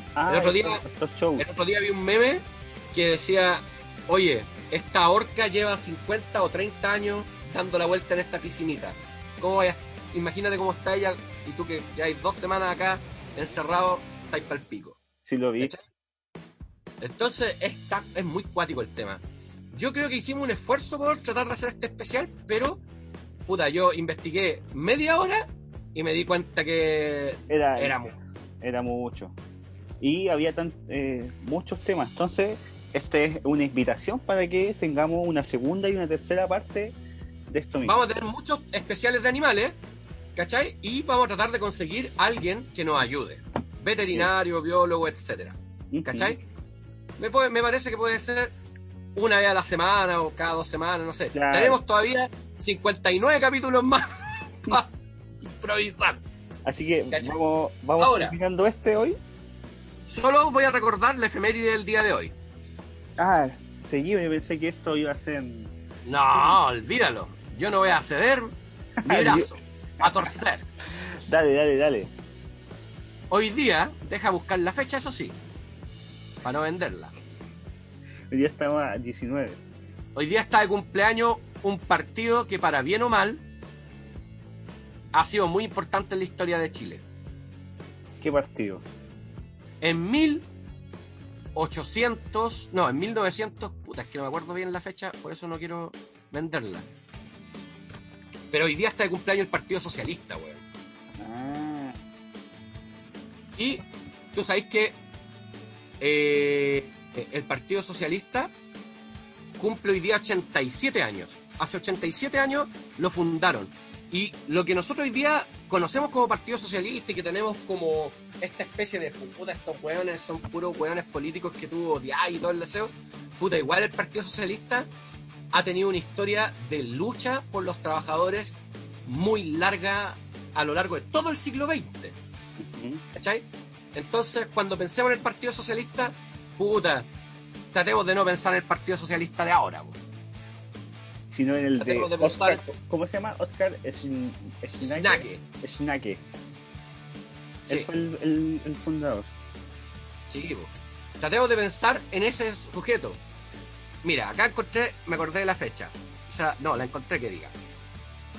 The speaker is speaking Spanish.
Ah, El otro día-. El otro día vi un meme que decía, oye, esta orca lleva 50 o 30 años dando la vuelta en esta piscinita. ¿Cómo vaya? Imagínate cómo está ella y tú que ya hay dos semanas acá encerrado, estáis para el pico. Sí lo vi. ¿Cachai? Entonces está, es muy cuático el tema. Yo creo que hicimos un esfuerzo por tratar de hacer este especial, pero puta, yo investigué media hora y me di cuenta que Era, era mucho. era mucho. Y había tan, eh, muchos temas. Entonces, esta es una invitación para que tengamos una segunda y una tercera parte de esto mismo. Vamos a tener muchos especiales de animales, ¿cachai? Y vamos a tratar de conseguir alguien que nos ayude. Veterinario, biólogo, etcétera. ¿Cachai? Me, puede- me parece que puede ser una vez a la semana o cada dos semanas, no sé. Claro. Tenemos todavía 59 capítulos más para improvisar. Así que ¿Cachai? vamos, vamos Ahora. este hoy. Solo voy a recordar la efeméride del día de hoy. Ah, seguí, yo pensé que esto iba a ser. No, olvídalo. Yo no voy a ceder mi brazo a torcer. Dale, dale, dale. Hoy día, deja buscar la fecha, eso sí, para no venderla. Hoy día estamos a 19. Hoy día está de cumpleaños un partido que para bien o mal ha sido muy importante en la historia de Chile. ¿Qué partido? En 1800, no, en 1900, puta, es que no me acuerdo bien la fecha, por eso no quiero venderla. Pero hoy día está de cumpleaños el Partido Socialista, weón. Ah, Y tú sabes que eh, el Partido Socialista cumple hoy día 87 años. Hace 87 años lo fundaron. Y lo que nosotros hoy día conocemos como Partido Socialista y que tenemos como esta especie de puta, estos hueones son puros hueones políticos que tuvo odiar y todo el deseo. Puta, igual el Partido Socialista ha tenido una historia de lucha por los trabajadores muy larga a lo largo de todo el siglo XX. ¿Cachai? Entonces, cuando pensemos en el Partido Socialista, puta, tratemos de no pensar en el Partido Socialista de ahora. po. Sino en el de Oscar. ¿Cómo se llama? Oscar Schn- Schnake. Snake. Schnake. Sí, Él fue el, el- el fundador. sí. Tratemos de pensar en ese sujeto. Mira, acá encontré, me acordé de la fecha. O sea, no, la encontré que diga.